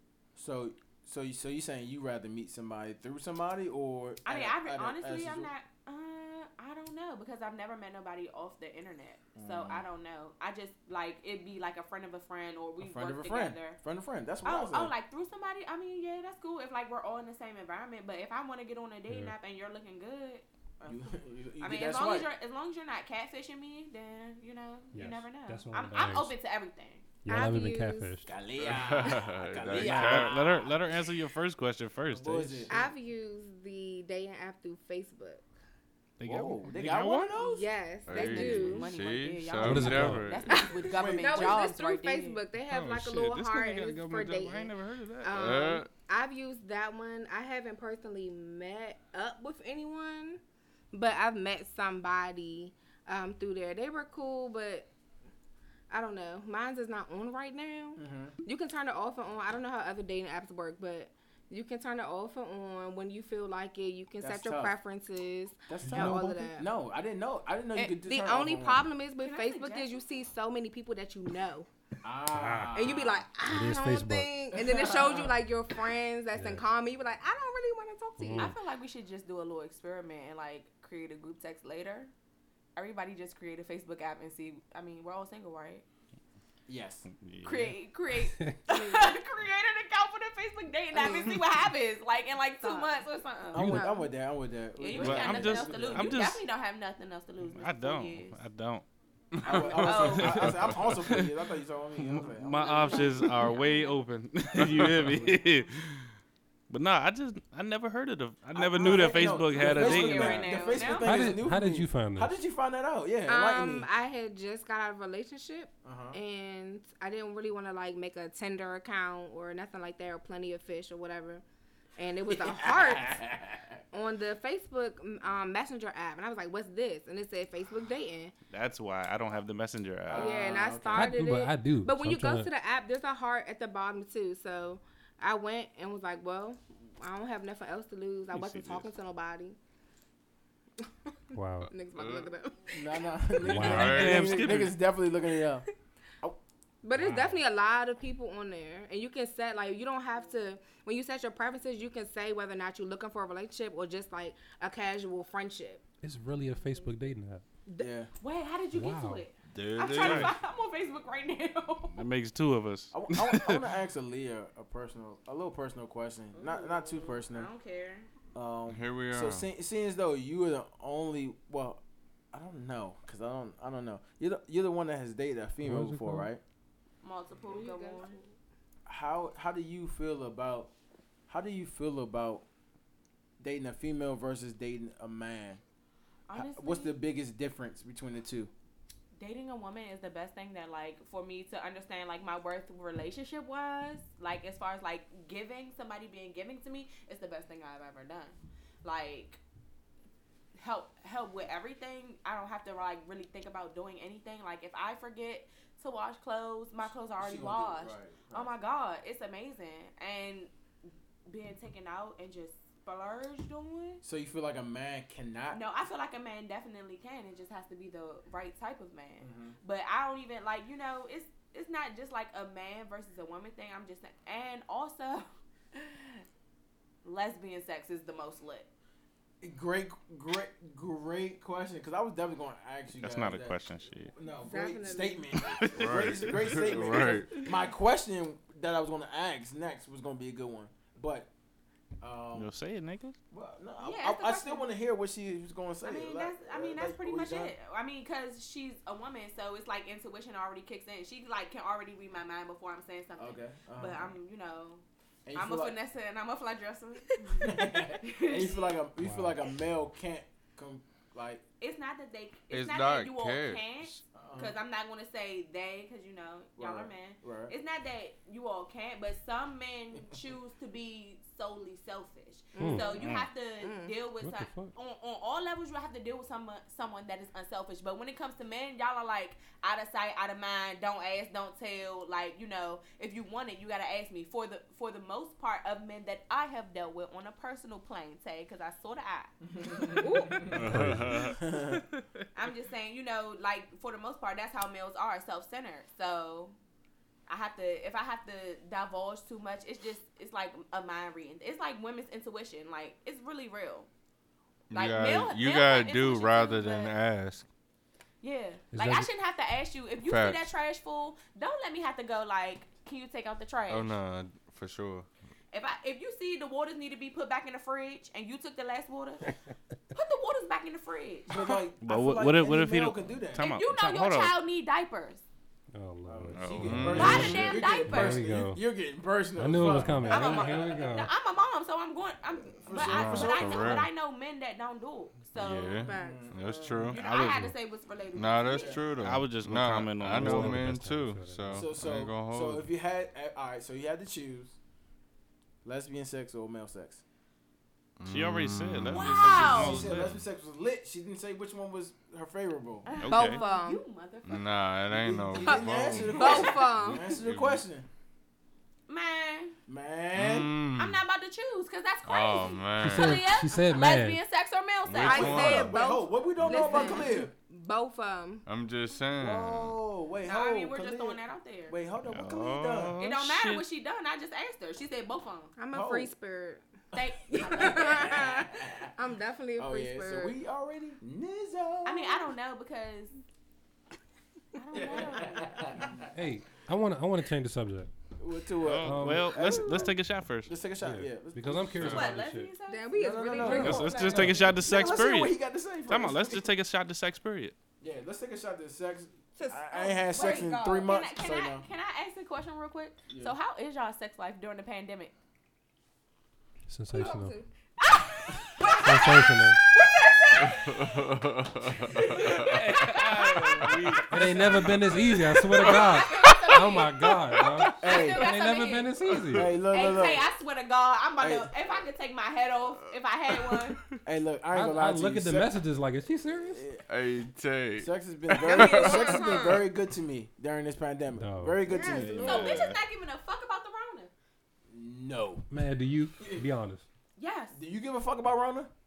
So, so you so you saying you rather meet somebody through somebody or? I mean, at a- I at a- as honestly, I'm you- not. Uh, I don't know because I've never met nobody off the internet, so Mm. I don't know. I just like it'd be like a friend of a friend, or we a friend work of a together. friend, friend of a friend. That's what I Oh, was oh, like through somebody. I mean, yeah, that's cool if like we're all in the same environment. But if I want to get on a dating Yeah. app and you're looking good, uh, You, you, you I get mean, that as long swipe. as you're as long as you're not catfishing me, then you know you Yes, never know. that's what I'm, I'm I'm about. open to everything. y'all haven't been I've used- catfished. Kalia. Like, Kalia. Let her let her answer your first question first. What They, was it? I've used the dating app through Facebook. they got Whoa, one. they got one of those? Yes, they Hey, do. Money right there, See, y'all. so What is it called? never. That's niggas with government Wait, No, jobs it's just through right there. Facebook. They have Oh, like a shit. little This heart nigga and got it's for government job. I ain't dating. never heard of that. Uh. Um, I've used that one. I haven't personally met up with anyone, but I've met somebody um, through there. They were cool, but I don't know. Mine's is not on right now. Mhm. You can turn it off and on. I don't know how other dating apps work, but you can turn it off and on when you feel like it. You can That's set your tough. preferences. That's know tough. all of that. No, I didn't know. I didn't know you And could. just the turn it off only and on. problem is with Can I Facebook suggest- is you see so many people that you know. Ah. And you be like, It I is don't Facebook. think. And then it shows you like your friends that's in Yeah. Mm-hmm. common. You be like, I don't really want to talk Hmm. to you. I feel like we should just do a little experiment and like create a group text later. Everybody just create a Facebook app and see. I mean, we're all single, right? yes. Yeah. Create, create, create an account for the Facebook dating app and see what happens. Like in like two Stop. months or something. I'm You- with, I'm with that. I'm with that. Yeah, you But ain't I'm got nothing just- else to lose. I'm you just- definitely don't have nothing else to lose. Mr. I don't. Funyuns. I don't. I was, I was, I was, I'm also for you. I thought you told me. I was like, I'm My options are way open. you hear me? but nah, I just I never heard of the. I never knew that you know, Facebook the had a Facebook dating thing- right app. now. The Facebook Now? thing How is did- new how for did me. you find How this? did you find that out? Yeah, enlighten Um, me. I had just got out of a relationship Uh-huh. and I didn't really want to like make a Tinder account or nothing like that or plenty of fish or whatever. And it was a heart on the Facebook um, Messenger app, and I was like, "What's this?" And it said Facebook dating. That's why I don't have the messenger app. yeah, and Ah, I okay. I started do, but it. I do. But when so you I'm go tryna- to the app, there's a heart at the bottom too. So I went and was like, "Well, I don't have nothing else to lose. I Let me wasn't see talking to nobody." wow. Niggas about to Uh. look it up. No, no. Damn, Niggas, skip it. niggas definitely looking it up. But there's definitely a lot of people on there, and you can set like you don't have to. When you set your preferences, you can say whether or not you're looking for a relationship or just like a casual friendship. It's really a Facebook dating app. Yeah. Wait, how did you get Wow. to it? There I'm they trying to are. find. I'm on Facebook right now. That makes two of us. I, wa- I, wa- I want to ask Aaliyah a personal, a little personal question. Not not too personal. don't care. Um, Here we So are. seeing, seeing as though you were the only, well, I don't know, cause I don't, I don't know. You're the, you're the one that has dated a female was it before, called? right? Multiple. Go on. How how do you feel about, how do you feel about dating a female versus dating a man? How- Honestly, What's the biggest difference between the two? dating a woman is the best thing that like for me to understand like my worth relationship wise like as far as like giving somebody being giving to me it's the best thing i've ever done like help help with everything i don't have to like really think about doing anything like if i forget to wash clothes my clothes are already washed oh my god it's amazing and being taken out and just splurged on So you feel like a man cannot? no i feel like a man definitely can it just has to be the right type of man Mhm. but I don't even like you know it's it's not just like a man versus a woman thing. I'm just and also lesbian sex is the most lit. Great, great, great question. Cause I was definitely going to ask you. That's guys not a that. question. Shit. No, Definitely. great statement. Right. great, great statement. Right. My question that I was gonna ask next was gonna be a good one, but um, Yo, say it, nigga. well, no, I- Yeah, I, ask the I, question. still want to hear what she was gonna say. I mean Like, that's I mean uh, that's like, pretty we much done? it. I mean because she's a woman, so it's like intuition already kicks in. She like can already read my mind before I'm saying something. Okay. uh-huh. But I'm you know And you I'm a feel like- finesse and I'm a fly dresser. and you feel like a you feel Wow. like a male can't come like It's not that they. It's, It's not, not that you all cares. can't. uh, Uh-huh. Because I'm not gonna say they, because you know y'all Right. are men. right. It's not that you all can't, but some men choose to be solely selfish. Mm. So you Mm. have to Mm. deal with What the some, fuck? on, on all levels. You have to deal with someone someone that is unselfish. But when it comes to men, y'all are like out of sight, out of mind. Don't ask, don't tell. Like you know, if you want it, you gotta ask me. For the for the most part of men that I have dealt with on a personal plane, Tay, because I saw the eye. I'm just saying, you know, like for the most part, that's how males are self-centered. So I have to, if I have to divulge too much, it's just, it's like a mind reading. It's like women's intuition. Like it's really real. Like, you gotta, male- you male gotta got do intuition rather too, than but- ask. Yeah. like I that- shouldn't have to ask you if you see that Facts. trash full. Don't let me have to go like, can you take out the trash? Oh no, for sure. If I if you see the waters need to be put back in the fridge and you took the last water, put the waters back in the fridge. But like, But I feel what- like what if- what any if he male don't- can do that? Time if out, you know time- your hold on. child need diapers, Oh lord. She Oh, getting mm. personal. Buy the You're damn getting diaper. personal. There we go. You're, you're getting personal. I knew it was Fuck. coming. I'm a Here, mo- here we go. Now, I'm a mom, so I'm going. I'm, but, I, sure, but, for I sure. know, For real. but I know men that don't do it. So Yeah, Facts. Hmm. that's true. you know, I I, was- had to say what's related. Nah, to that's me. true though. I was just gonna nah, comment on I that. know That's the men best time too, to say so, that. So I so ain't gonna hold. so if you had all right, so you had to choose lesbian sex or male sex. She already Mm. said. Let's Wow. She said lesbian sex was lit. She didn't say which one was her favorable. Okay. Both of them. You Mm. motherfucker. Nah, it ain't no. You vote. didn't answer the Both question. of You them. answer the question, Man, man. Mm. I'm not about to choose because that's crazy. Oh She man. said, Talia, she said man. Lesbian sex or male Which sex? I one? said Wait, both. hold. What we don't know about Listen. Khalil? Both of them. I'm just Hmm. saying. Whoa, Oh, wait, No, hold. I mean, we're just Khalil. throwing that out there. Wait, hold on. What Oh. Khalil done? it don't matter what she done. I just asked her. She said both of them. I'm a Oh. free spirit. Thank. I'm definitely a Oh free yeah, spirit. so we already Nizzo. I mean, I don't know because I don't know. Hey, I want to I want to change the subject. What to what? Um, well, let's let's take a shot first. Let's take a shot. Yeah. let's, Because I'm curious What about this shit. lesbian sex? Damn, we No, is no, no, really no, no. drinking. Let's, let's no, just no. take a shot to sex. let's hear what he Period. got to say. First. Come on, let's just take a shot to sex. Period. Yeah, let's take a shot to sex. To- I, I ain't had sex Praise in God. three Can months. I, can, so I, no. can I ask a question real quick? Yeah. So how is y'all sex life during the pandemic? Talk Sensational. to. Oh. Sensational. It ain't never been this easy. I swear to God. Oh my God, bro. I Hey, still It got ain't some never in. been this easy. hey, look, Hey, look, look. Tay, I swear to God, I'm about Hey. to. If I could take my head off, if I had one, Hey, look, I I, ain't gonna lie I to look you. at the Sex- eh, messages like, is she serious? hey, Tay. Sex has been very, sex has been very good to me during this pandemic. No. Very good Yes, to me. Lord. so bitch is not giving a fuck about the Rona. No. Man, do you be honest? Yes. Do you give a fuck about Rona?